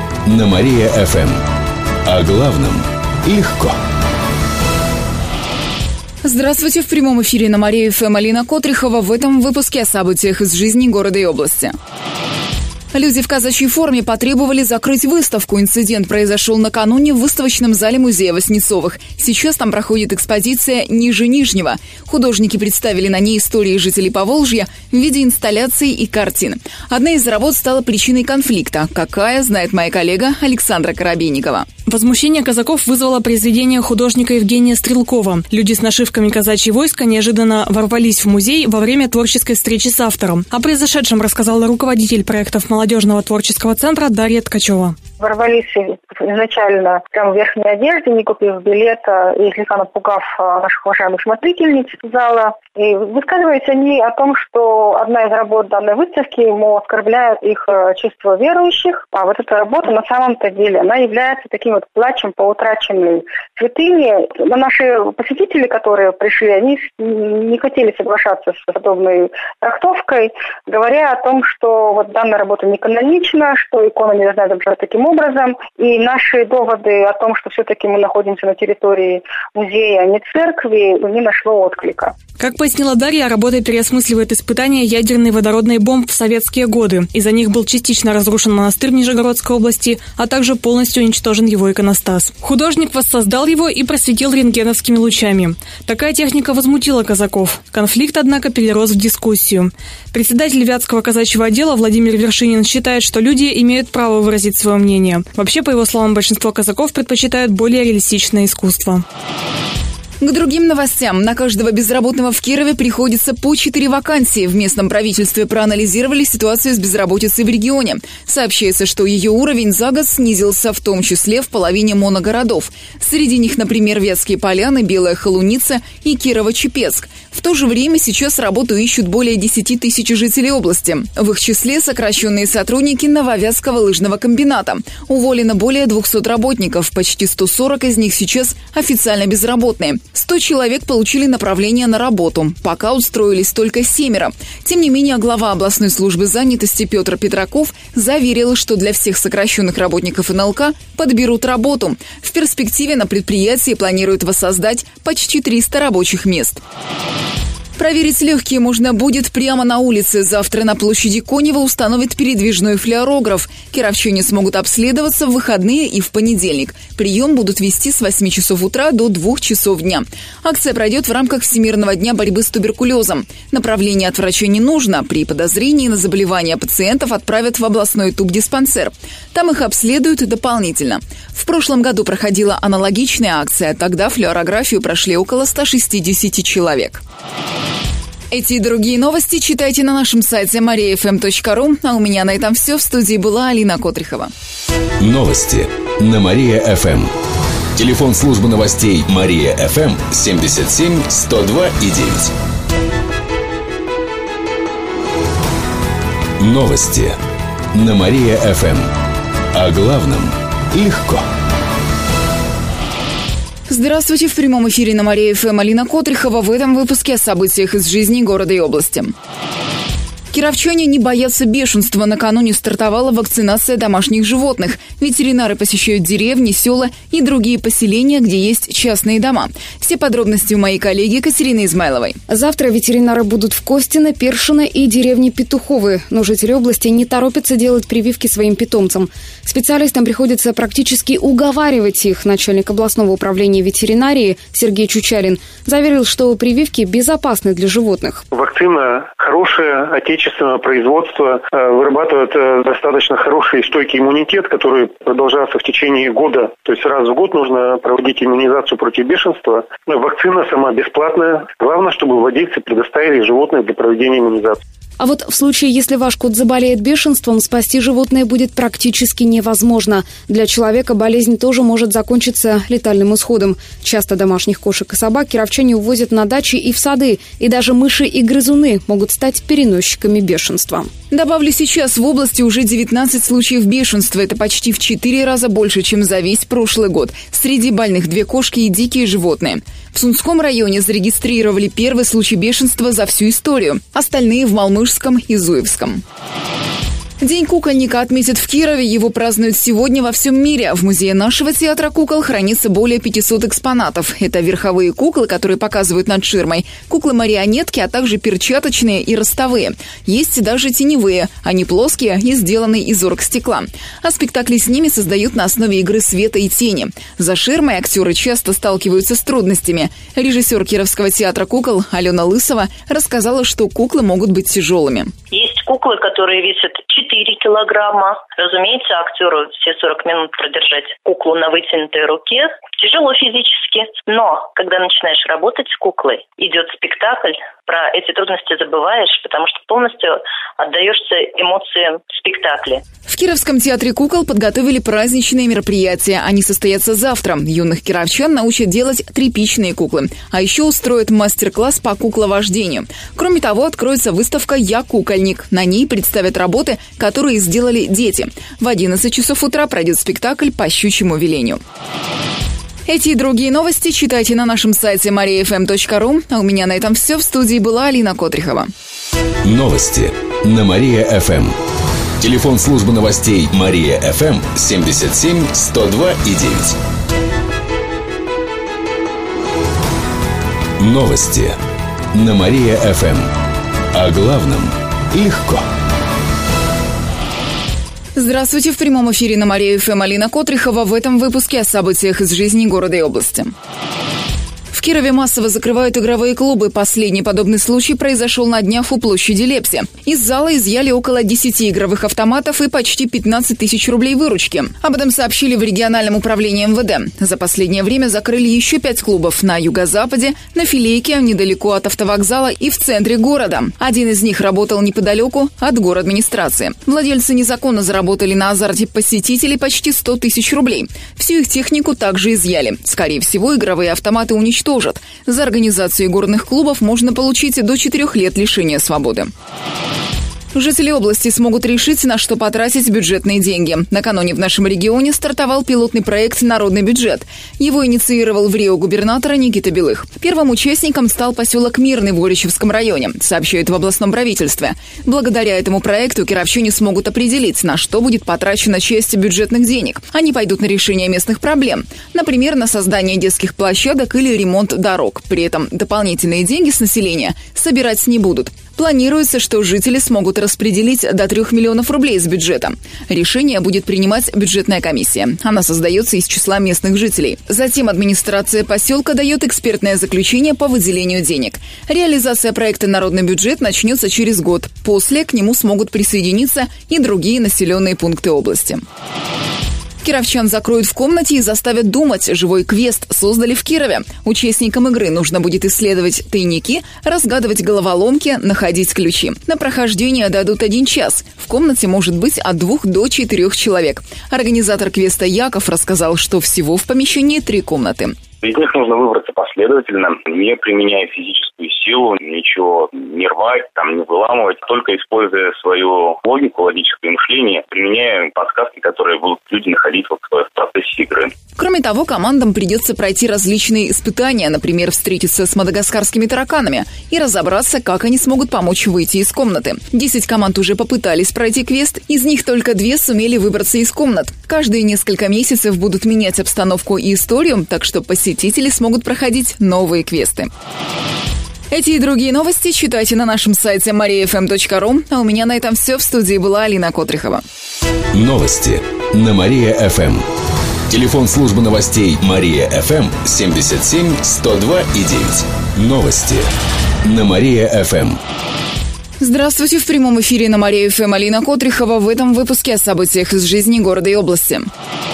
на Мария-ФМ. О главном легко. Здравствуйте! В прямом эфире на Мария-ФМ Алина Котрихова. В этом выпуске о событиях из жизни города и области. Люди в казачьей форме потребовали закрыть выставку. Инцидент произошел накануне в выставочном зале музея Воснецовых. Сейчас там проходит экспозиция «Ниже Нижнего». Художники представили на ней истории жителей Поволжья в виде инсталляций и картин. Одна из работ стала причиной конфликта. Какая, знает моя коллега Александра Коробейникова. Возмущение казаков вызвало произведение художника Евгения Стрелкова. Люди с нашивками казачьего войска неожиданно ворвались в музей во время творческой встречи с автором. О произошедшем рассказала руководитель проектов молодежного творческого центра Дарья Ткачева ворвались изначально прямо в верхней одежде, не купив билета и слегка напугав а, наших уважаемых смотрительниц зала. И высказываются они о том, что одна из работ данной выставки, ему оскорбляет их а, чувство верующих, а вот эта работа на самом-то деле, она является таким вот плачем по утраченной святыне. Но наши посетители, которые пришли, они не хотели соглашаться с подобной трактовкой, говоря о том, что вот данная работа не канонична, что икона не должна изображаться таким образом, образом. И наши доводы о том, что все-таки мы находимся на территории музея, а не церкви, не нашло отклика. Как пояснила Дарья, работа переосмысливает испытания ядерной водородной бомб в советские годы. Из-за них был частично разрушен монастырь в Нижегородской области, а также полностью уничтожен его иконостас. Художник воссоздал его и просветил рентгеновскими лучами. Такая техника возмутила казаков. Конфликт, однако, перерос в дискуссию. Председатель Вятского казачьего отдела Владимир Вершинин считает, что люди имеют право выразить свое мнение мнение. Вообще, по его словам, большинство казаков предпочитают более реалистичное искусство. К другим новостям. На каждого безработного в Кирове приходится по 4 вакансии. В местном правительстве проанализировали ситуацию с безработицей в регионе. Сообщается, что ее уровень за год снизился, в том числе в половине моногородов. Среди них, например, Ветские поляны, Белая Холуница и Кирово-Чепецк. В то же время сейчас работу ищут более 10 тысяч жителей области. В их числе сокращенные сотрудники Нововятского лыжного комбината. Уволено более 200 работников, почти 140 из них сейчас официально безработные. 100 человек получили направление на работу. Пока устроились только семеро. Тем не менее, глава областной службы занятости Петр Петраков заверил, что для всех сокращенных работников НЛК подберут работу. В перспективе на предприятии планируют воссоздать почти 300 рабочих мест. Проверить легкие можно будет прямо на улице. Завтра на площади Конева установят передвижной флюорограф. Кировчане смогут обследоваться в выходные и в понедельник. Прием будут вести с 8 часов утра до 2 часов дня. Акция пройдет в рамках Всемирного дня борьбы с туберкулезом. Направление от врача не нужно. При подозрении на заболевание пациентов отправят в областной тубдиспансер. Там их обследуют дополнительно. В прошлом году проходила аналогичная акция. Тогда флюорографию прошли около 160 человек. Эти и другие новости читайте на нашем сайте mariafm.ru. А у меня на этом все. В студии была Алина Котрихова. Новости на Мария-ФМ. Телефон службы новостей Мария-ФМ 77 102 и 9. Новости на Мария-ФМ. О главном легко. Здравствуйте, в прямом эфире на Мария ФМ Алина Котрихова в этом выпуске о событиях из жизни города и области. Кировчане не боятся бешенства. Накануне стартовала вакцинация домашних животных. Ветеринары посещают деревни, села и другие поселения, где есть частные дома. Все подробности у моей коллеги Катерины Измайловой. Завтра ветеринары будут в Костино, Першино и деревне Петуховы. Но жители области не торопятся делать прививки своим питомцам. Специалистам приходится практически уговаривать их. Начальник областного управления ветеринарии Сергей Чучалин заверил, что прививки безопасны для животных. Вакцина хорошая, отечественная отечественного производства э, вырабатывают э, достаточно хороший и стойкий иммунитет, который продолжается в течение года. То есть раз в год нужно проводить иммунизацию против бешенства. Вакцина сама бесплатная. Главное, чтобы владельцы предоставили животных для проведения иммунизации. А вот в случае, если ваш кот заболеет бешенством, спасти животное будет практически невозможно. Для человека болезнь тоже может закончиться летальным исходом. Часто домашних кошек и собак кировчане увозят на дачи и в сады. И даже мыши и грызуны могут стать переносчиками бешенства. Добавлю сейчас, в области уже 19 случаев бешенства. Это почти в 4 раза больше, чем за весь прошлый год. Среди больных две кошки и дикие животные. В Сунском районе зарегистрировали первый случай бешенства за всю историю. Остальные в Малмышском и Зуевском. День кукольника отметят в Кирове. Его празднуют сегодня во всем мире. В музее нашего театра кукол хранится более 500 экспонатов. Это верховые куклы, которые показывают над ширмой, куклы-марионетки, а также перчаточные и ростовые. Есть даже теневые. Они плоские и сделаны из оргстекла. А спектакли с ними создают на основе игры света и тени. За ширмой актеры часто сталкиваются с трудностями. Режиссер Кировского театра кукол Алена Лысова рассказала, что куклы могут быть тяжелыми. Есть куклы, которые весят 4 килограмма. Разумеется, актеру все 40 минут продержать куклу на вытянутой руке тяжело физически. Но когда начинаешь работать с куклой, идет спектакль, про эти трудности забываешь, потому что полностью отдаешься эмоциям спектакля. В Кировском театре кукол подготовили праздничные мероприятия. Они состоятся завтра. Юных кировчан научат делать тряпичные куклы. А еще устроят мастер-класс по кукловождению. Кроме того, откроется выставка «Я кукольник». На ней представят работы, которые сделали дети. В 11 часов утра пройдет спектакль по щучьему велению. Эти и другие новости читайте на нашем сайте mariafm.ru. А у меня на этом все. В студии была Алина Котрихова. Новости на Мария-ФМ. Телефон службы новостей Мария-ФМ 77 102 и 9. Новости на Мария-ФМ. О главном легко. Здравствуйте, в прямом эфире на Мария ФМ Алина Котрихова. В этом выпуске о событиях из жизни города и области. Кирове массово закрывают игровые клубы. Последний подобный случай произошел на днях у площади Лепси. Из зала изъяли около 10 игровых автоматов и почти 15 тысяч рублей выручки. Об этом сообщили в региональном управлении МВД. За последнее время закрыли еще пять клубов на юго-западе, на Филейке, недалеко от автовокзала и в центре города. Один из них работал неподалеку от город администрации. Владельцы незаконно заработали на азарте посетителей почти 100 тысяч рублей. Всю их технику также изъяли. Скорее всего, игровые автоматы уничтожили уничтожат. За организацию горных клубов можно получить до четырех лет лишения свободы. Жители области смогут решить, на что потратить бюджетные деньги. Накануне в нашем регионе стартовал пилотный проект «Народный бюджет». Его инициировал в Рио губернатора Никита Белых. Первым участником стал поселок Мирный в Горичевском районе, сообщают в областном правительстве. Благодаря этому проекту кировчане смогут определить, на что будет потрачена часть бюджетных денег. Они пойдут на решение местных проблем. Например, на создание детских площадок или ремонт дорог. При этом дополнительные деньги с населения собирать не будут. Планируется, что жители смогут распределить до 3 миллионов рублей из бюджета. Решение будет принимать бюджетная комиссия. Она создается из числа местных жителей. Затем администрация поселка дает экспертное заключение по выделению денег. Реализация проекта «Народный бюджет» начнется через год. После к нему смогут присоединиться и другие населенные пункты области. Кировчан закроют в комнате и заставят думать. Живой квест создали в Кирове. Участникам игры нужно будет исследовать тайники, разгадывать головоломки, находить ключи. На прохождение дадут один час. В комнате может быть от двух до четырех человек. Организатор квеста Яков рассказал, что всего в помещении три комнаты. Из них нужно выбраться последовательно, не применяя физическую силу, ничего не рвать, там, не выламывать, только используя свою логику, логическое мышление, применяя подсказки, которые будут люди находить вот в процессе игры. Кроме того, командам придется пройти различные испытания, например, встретиться с мадагаскарскими тараканами и разобраться, как они смогут помочь выйти из комнаты. Десять команд уже попытались пройти квест, из них только две сумели выбраться из комнат. Каждые несколько месяцев будут менять обстановку и историю, так что посетители смогут проходить новые квесты. Эти и другие новости читайте на нашем сайте mariafm.ru. А у меня на этом все. В студии была Алина Котрихова. Новости на Мария-ФМ. Телефон службы новостей Мария-ФМ 77 102 и 9. Новости на Мария-ФМ. Здравствуйте, в прямом эфире на Мария-ФМ Алина Котрихова. В этом выпуске о событиях из жизни города и области.